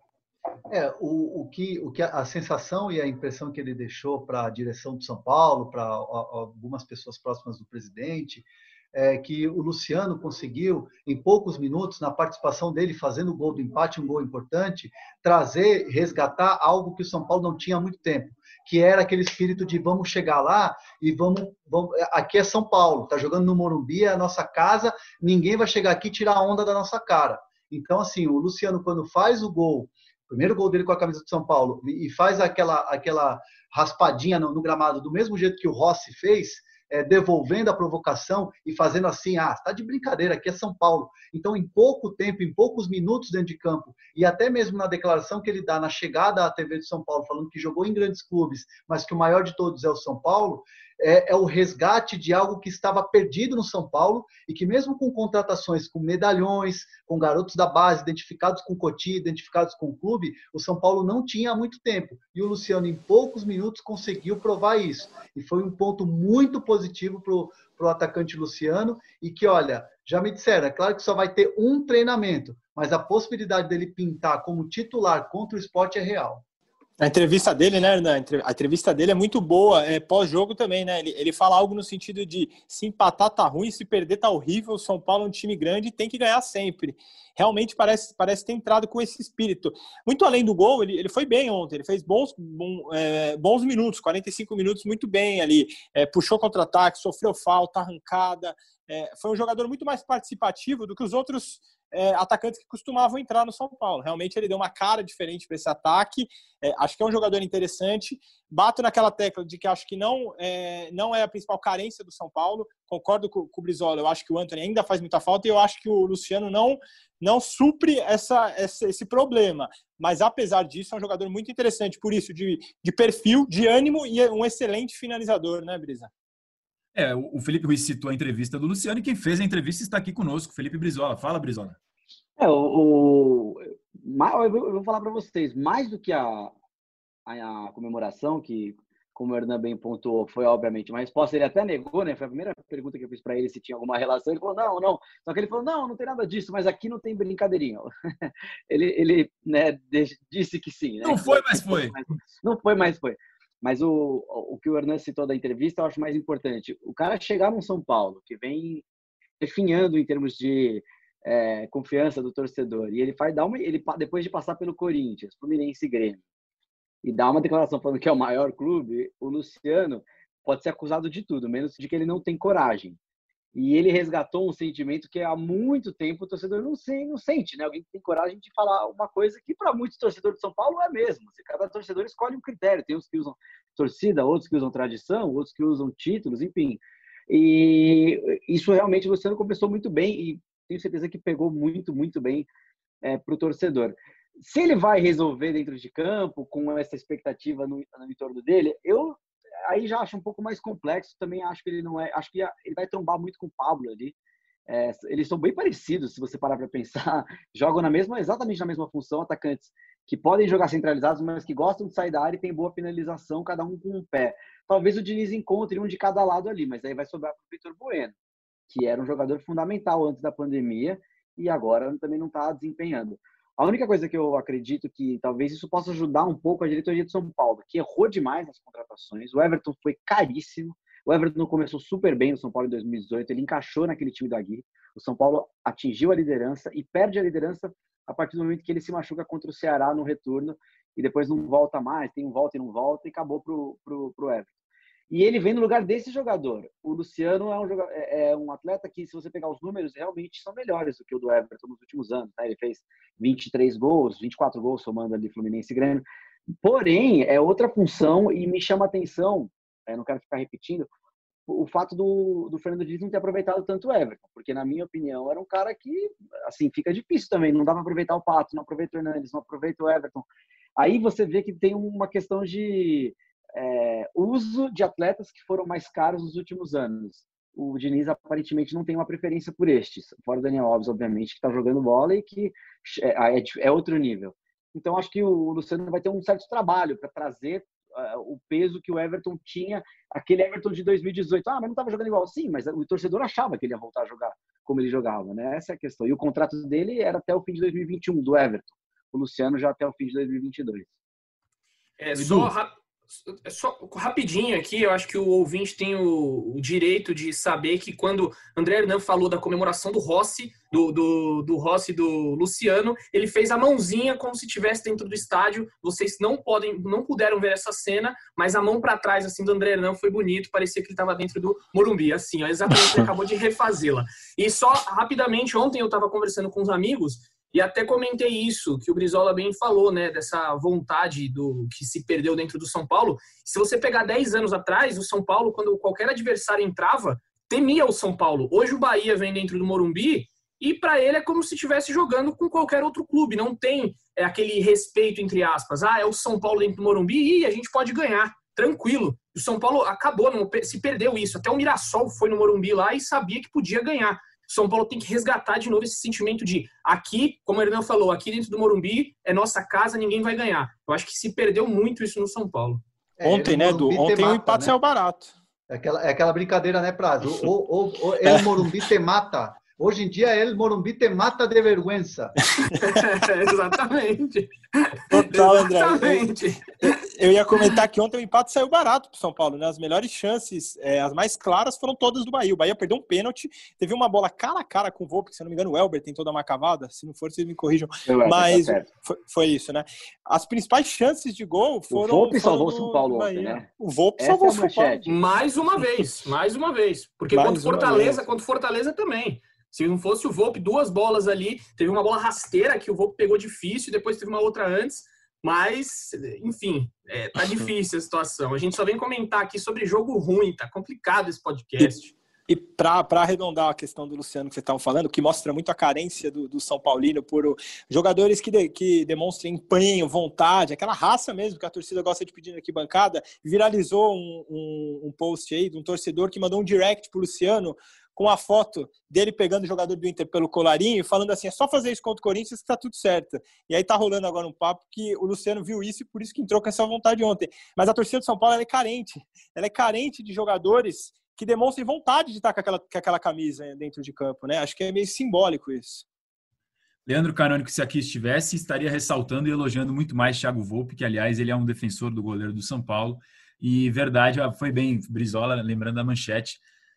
É, o, o, que, o que a sensação e a impressão que ele deixou para a direção do São Paulo, para algumas pessoas próximas do presidente, é, que o Luciano conseguiu, em poucos minutos, na participação dele, fazendo o gol do empate, um gol importante, trazer, resgatar algo que o São Paulo não tinha há muito tempo, que era aquele espírito de vamos chegar lá e vamos. vamos aqui é São Paulo, está jogando no Morumbi, é a nossa casa, ninguém vai chegar aqui e tirar a onda da nossa cara. Então, assim, o Luciano, quando faz o gol, primeiro gol dele com a camisa de São Paulo, e faz aquela, aquela raspadinha no, no gramado do mesmo jeito que o Rossi fez, é, devolvendo a provocação e fazendo assim, ah, está de brincadeira, aqui é São Paulo. Então, em pouco tempo, em poucos minutos dentro de campo, e até mesmo na declaração que ele dá na chegada à TV de São Paulo, falando que jogou em grandes clubes, mas que o maior de todos é o São Paulo, é, é, o resgate de algo que estava perdido no São Paulo e que mesmo com contratações com medalhões, com garotos da base identificados com o Coti, identificados com o clube, o São Paulo não tinha há muito tempo. E o Luciano, em poucos minutos, conseguiu provar isso. E foi um ponto muito positivo para o atacante Luciano e que, olha, já me disseram, é claro que só vai ter um treinamento, mas a possibilidade dele pintar como titular contra o esporte é real. A entrevista dele, né, Hernan? A entrevista dele é muito boa, é pós-jogo também, né? Ele, ele fala algo no sentido de se empatar tá ruim, se perder tá horrível, o São Paulo é um time grande e tem que ganhar sempre. Realmente parece, parece ter entrado com esse espírito. Muito além do gol, ele, ele foi bem ontem, ele fez bons, bom, é, bons minutos, 45 minutos muito bem ali. É, puxou contra-ataque, sofreu falta, arrancada. É, foi um jogador muito mais participativo do que os outros é, atacantes que costumavam entrar no São Paulo. Realmente ele deu uma cara diferente para esse ataque. É, acho que é um jogador interessante. Bato naquela tecla de que acho que não é, não é a principal carência do São Paulo. Concordo com, com o Brizola. Eu acho que o Anthony ainda faz muita falta e eu acho que o Luciano não não supre essa, essa, esse problema. Mas apesar disso, é um jogador muito interessante. Por isso, de, de perfil, de ânimo e um excelente finalizador, né, Brisa? É, o Felipe Ruiz citou a entrevista do Luciano e quem fez a entrevista está aqui conosco, Felipe Brizola. Fala, Brizola. É, o, o eu vou falar para vocês, mais do que a, a, a, comemoração, que, como o Hernan bem pontuou, foi obviamente uma resposta, ele até negou, né? Foi a primeira pergunta que eu fiz para ele se tinha alguma relação. Ele falou, não, não. Só que ele falou, não, não tem nada disso, mas aqui não tem brincadeirinha. ele ele né, disse que sim. Né? Não foi, mas foi. Não foi, mas foi. Mas o, o que o Hernan citou da entrevista eu acho mais importante. O cara chegar no São Paulo, que vem definhando em termos de é, confiança do torcedor, e ele faz dar uma, ele depois de passar pelo Corinthians, Fluminense e Grêmio, e dar uma declaração falando que é o maior clube, o Luciano pode ser acusado de tudo, menos de que ele não tem coragem. E ele resgatou um sentimento que há muito tempo o torcedor não, se, não sente, né? Alguém tem coragem de falar uma coisa que para muitos torcedores de São Paulo é mesmo. Cada torcedor escolhe um critério. Tem uns que usam torcida, outros que usam tradição, outros que usam títulos, enfim. E isso realmente o Luciano começou muito bem e tenho certeza que pegou muito, muito bem é, para o torcedor. Se ele vai resolver dentro de campo com essa expectativa no, no entorno dele, eu aí já acho um pouco mais complexo. Também acho que ele não é. Acho que ele vai trombar muito com o Pablo ali. É, eles são bem parecidos, se você parar para pensar. Jogam na mesma, exatamente na mesma função, atacantes que podem jogar centralizados, mas que gostam de sair da área e tem boa finalização, cada um com um pé. Talvez o Diniz encontre um de cada lado ali, mas aí vai sobrar para o Vitor Bueno, que era um jogador fundamental antes da pandemia e agora também não está desempenhando. A única coisa que eu acredito que talvez isso possa ajudar um pouco a diretoria de São Paulo, que errou demais nas contratações. O Everton foi caríssimo. O Everton começou super bem no São Paulo em 2018, ele encaixou naquele time da Gui. O São Paulo atingiu a liderança e perde a liderança a partir do momento que ele se machuca contra o Ceará no retorno e depois não volta mais, tem um volta e não volta e acabou pro, pro, pro Everton. E ele vem no lugar desse jogador. O Luciano é um, é, é um atleta que, se você pegar os números, realmente são melhores do que o do Everton nos últimos anos. Tá? Ele fez 23 gols, 24 gols somando ali Fluminense e Grêmio. Porém, é outra função e me chama a atenção, é, não quero ficar repetindo, o fato do, do Fernando Diniz não ter aproveitado tanto o Everton, porque na minha opinião era um cara que, assim, fica difícil também, não dá para aproveitar o Pato, não aproveita o Hernandes, não aproveita o Everton. Aí você vê que tem uma questão de é, uso de atletas que foram mais caros nos últimos anos. O Diniz aparentemente não tem uma preferência por estes, fora o Daniel Alves, obviamente, que está jogando bola e que é, é, é, outro nível. Então, acho que o Luciano vai ter um certo trabalho para trazer uh, o peso que o Everton tinha, aquele Everton de 2018. Ah, mas não estava jogando igual. Sim, mas o torcedor achava que ele ia voltar a jogar como ele jogava, né? Essa é a questão. E o contrato dele era até o fim de 2021, do Everton. O Luciano já até o fim de 2022. É, só, só rapidinho aqui, eu acho que o ouvinte tem o, o direito de saber que quando André Hernan falou da comemoração do Rossi, do, do, do Rossi do Luciano, ele fez a mãozinha como se estivesse dentro do estádio. Vocês não podem, não puderam ver essa cena, mas a mão para trás assim do André Hernan foi bonito, parecia que ele estava dentro do Morumbi, assim, ó, exatamente, ele acabou de refazê-la. E só rapidamente, ontem eu estava conversando com os amigos e até comentei isso, que o Brizola bem falou, né, dessa vontade do que se perdeu dentro do São Paulo. Se você pegar 10 anos atrás, o São Paulo, quando qualquer adversário entrava, temia o São Paulo. Hoje o Bahia vem dentro do Morumbi e para ele é como se estivesse jogando com qualquer outro clube. Não tem é, aquele respeito, entre aspas. Ah, é o São Paulo dentro do Morumbi e a gente pode ganhar. Tranquilo. O São Paulo acabou, não, se perdeu isso. Até o Mirassol foi no Morumbi lá e sabia que podia ganhar. São Paulo tem que resgatar de novo esse sentimento de aqui, como o Hernão falou, aqui dentro do Morumbi é nossa casa, ninguém vai ganhar. Eu acho que se perdeu muito isso no São Paulo. É, ontem, né, Edu? Ontem o empate né? saiu barato. É aquela, é aquela brincadeira, né, Prazo? Ou, ou, ou é o Morumbi te mata. Hoje em dia, o Morumbi te mata de vergonha. Exatamente. Total, André. Exatamente. Eu, eu, ia comentar que ontem o empate saiu barato para São Paulo, né? As melhores chances, é, as mais claras, foram todas do Bahia. O Bahia perdeu um pênalti, teve uma bola cara a cara com o Volpe, se não me engano, o Elber tem toda uma cavada. Se não for, vocês me corrijam. Mas tá foi, foi, isso, né? As principais chances de gol foram. O Volpe salvou o São Paulo ontem, né? O Volpe salvou o é São Paulo. Mais uma vez, mais uma vez. Porque mais contra Fortaleza, contra Fortaleza também. Se não fosse o Volpe, duas bolas ali. Teve uma bola rasteira que o Volpe pegou difícil, depois teve uma outra antes. Mas, enfim, é, tá difícil a situação. A gente só vem comentar aqui sobre jogo ruim, tá complicado esse podcast. E, e para arredondar a questão do Luciano que você estava falando, que mostra muito a carência do, do São Paulino por jogadores que, de, que demonstrem empenho, vontade, aquela raça mesmo que a torcida gosta de pedir aqui bancada, viralizou um, um, um post aí de um torcedor que mandou um direct pro Luciano com a foto dele pegando o jogador do Inter pelo colarinho e falando assim: é só fazer isso contra o Corinthians que tá tudo certo. E aí tá rolando agora um papo que o Luciano viu isso e por isso que entrou com essa vontade ontem. Mas a torcida do São Paulo é carente. Ela é carente de jogadores que demonstrem vontade de estar com aquela, com aquela camisa dentro de campo, né? Acho que é meio simbólico isso. Leandro Canônico, se aqui estivesse, estaria ressaltando e elogiando muito mais Thiago Volpe, que, aliás, ele é um defensor do goleiro do São Paulo. E verdade, foi bem, Brizola, lembrando da manchete,